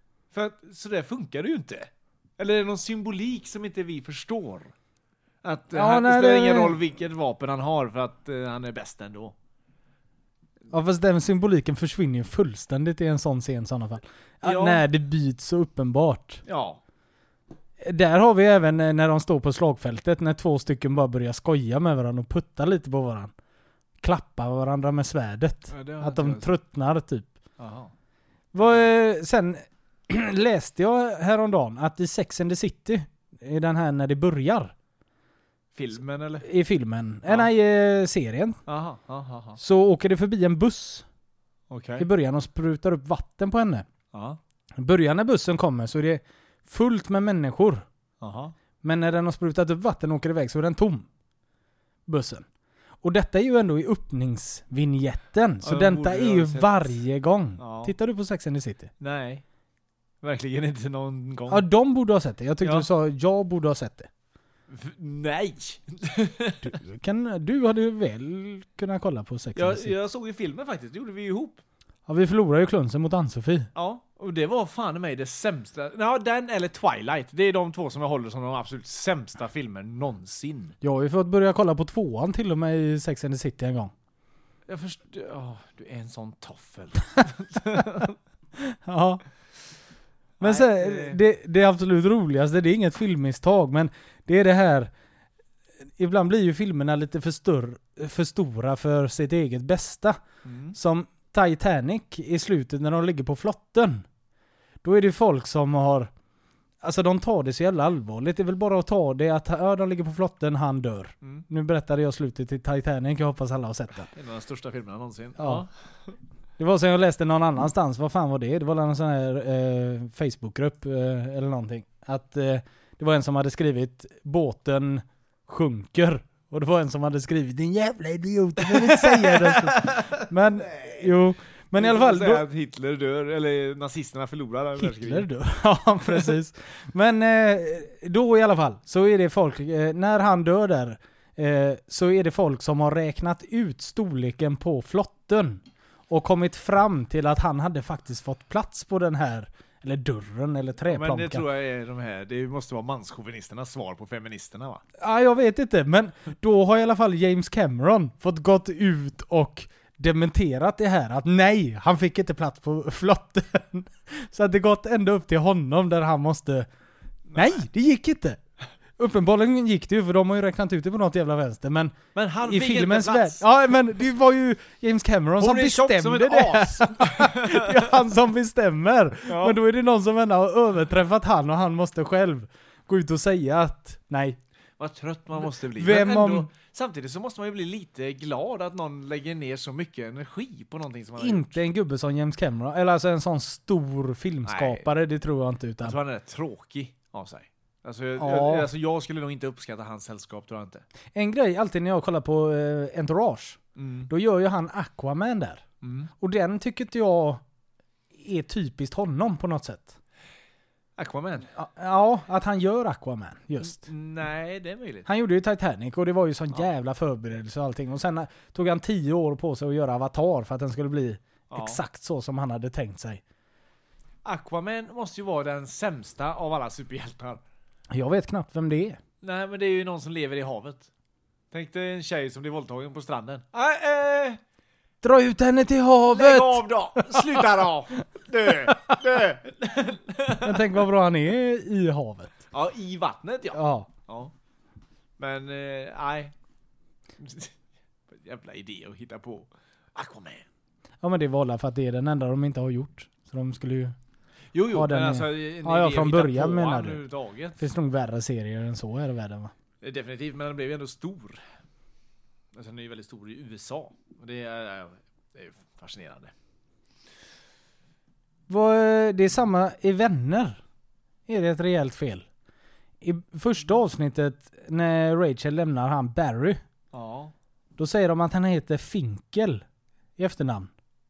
För att så där funkar det ju inte. Eller är det någon symbolik som inte vi förstår? Att eh, Ja, han, nej, det spelar det- ingen roll vilket vapen han har för att eh, han är bäst ändå. Ja fast den symboliken försvinner ju fullständigt i en sån scen i sådana fall. Att Ja. När det byts så uppenbart. Ja. Där har vi även eh, när de står på slagfältet, när två stycken bara börjar skoja med varandra och putta lite på varandra. Klappa varandra med svärdet. Ja, det har att inte de jag- tröttnar typ. Aha. Vad, eh, sen läste jag häromdagen att i Sex and the City, i den här när det börjar, Filmen eller? i filmen, Ja. eh, nej, eh, serien, Aha, aha, aha. så åker det förbi en buss Okej. i början och sprutar upp vatten på henne. Ja. I början när bussen kommer så är det fullt med människor. Aha. Men när den har sprutat upp vatten och åker iväg så är den tom. Bussen. Och detta är ju ändå i öppningsvinjetten. Så Ja, den detta borde är jag ju ha sett. varje gång. Ja. Tittar du på Sex and the City? Nej. Verkligen inte någon gång. Ja, de borde ha sett det. Jag tyckte Ja. du sa jag borde ha sett det. V- Nej! Du, kan, du hade ju väl kunnat kolla på Sex and Jag, the City. jag såg ju filmen faktiskt, det gjorde vi ju ihop. Ja, vi förlorade ju klunsen mot Ann-Sofie. Ja, och det var fan i mig det sämsta. Ja, den eller Twilight. Det är de två som jag håller som de absolut sämsta filmer någonsin. Jag har ju fått börja kolla på tvåan till och med i Sex and the City en gång. Jag förstår... åh, du är en sån toffel. Ja. Men Nej, sen, det- det, det absolut roligaste, det är inget filmmisstag, men det är det här... Ibland blir ju filmerna lite för, störr, för stora för sitt eget bästa. Mm. Som Titanic i slutet när de ligger på flotten. Då är det folk som har... Alltså de tar det så jävla allvarligt. Det är väl bara att ta det att ja, de ligger på flotten, han dör. Mm. Nu berättade jag slutet till Titanic, jag hoppas alla har sett den. En av de största filmerna någonsin. Ja. Det var som jag läste någon annanstans, vad fan var det? Det var någon sån här eh, Facebookgrupp eh, eller någonting. Att eh, det var en som hade skrivit båten sjunker. Och det var en som hade skrivit din jävla idiot, du behöver inte säga det. Men jo, men i alla fall. Då, att Hitler dör, eller nazisterna förlorar det här Hitler världskriget. då? ja, precis. Men eh, då i alla fall, så är det folk, eh, när han dör där, eh, så är det folk som har räknat ut storleken på flotten och kommit fram till att han hade faktiskt fått plats på den här, eller dörren eller Men träplankan. det jag... tror jag är de här, det måste vara manschauvinisternas svar på feministerna va? Ja, jag vet inte, men då har i alla fall James Cameron fått gått ut och dementerat det här att nej, han fick inte plats på flotten. Så att det gått ända upp till honom där han måste Nej, det gick inte! Uppenbarligen gick det ju för de har ju räknat ut det på något jävla vänster men Men han i fick inte filmens värld... plats. Ja men det var ju James Cameron som Hon är tjock bestämde som ett det! as! det är han som bestämmer! Ja. Men då är det någon som ändå har överträffat han och han måste själv gå ut och säga att nej. Vad trött man måste bli. Vem men ändå, om- Samtidigt så måste man ju bli lite glad att någon lägger ner så mycket energi på någonting som man har gjort. Inte en gubbe som James Cameron, eller alltså en sån stor filmskapare, det tror jag inte utan. Jag tror han är rätt tråkig av sig. Alltså jag, Ja. jag, alltså jag skulle nog inte uppskatta hans sällskap, tror jag inte. En grej alltid när jag kollar på eh, Entourage, Mm. då gör ju han Aquaman där. Och den tycker inte jag är typiskt honom på något sätt. Aquaman? Ja, att han gör Aquaman just. Mm. Nej, det är möjligt. Han gjorde ju Titanic och det var ju sån jävla förberedelse och allting. Och sen eh, tog han tio år på sig att göra Avatar för att den skulle bli Ja. exakt så som han hade tänkt sig. Aquaman måste ju vara den sämsta av alla superhjältar. Jag vet knappt vem det är. Nej, men det är ju någon som lever i havet. Tänk dig en tjej som blir våldtagen på stranden. Äh, äh, Dra ut henne till lägg havet! av då! Sluta då! Dö! Dö! Men tänk vad bra han är i havet. Ja, i vattnet ja. Ja. ja. Men, eh, nej. Jävla idé att hitta på. Aquaman. Ja men det var alla för att det är den enda de inte har gjort. Så de skulle ju... Jo, jo, Ja, den men är- alltså... en Ja, idé ja, att från hitta början på menar han du. överhuvudtaget. Eh, Det finns nog värre serier än så här i världen va? Definitivt, men den blev ju ändå stor. Alltså den är ju väldigt stor i USA. Och det är, eh, det är ju fascinerande. Vad, eh, det är samma i Vänner. Är det ett rejält fel? I första avsnittet när Rachel lämnar han Barry. Ja. Då säger de att han heter Finkel i efternamn.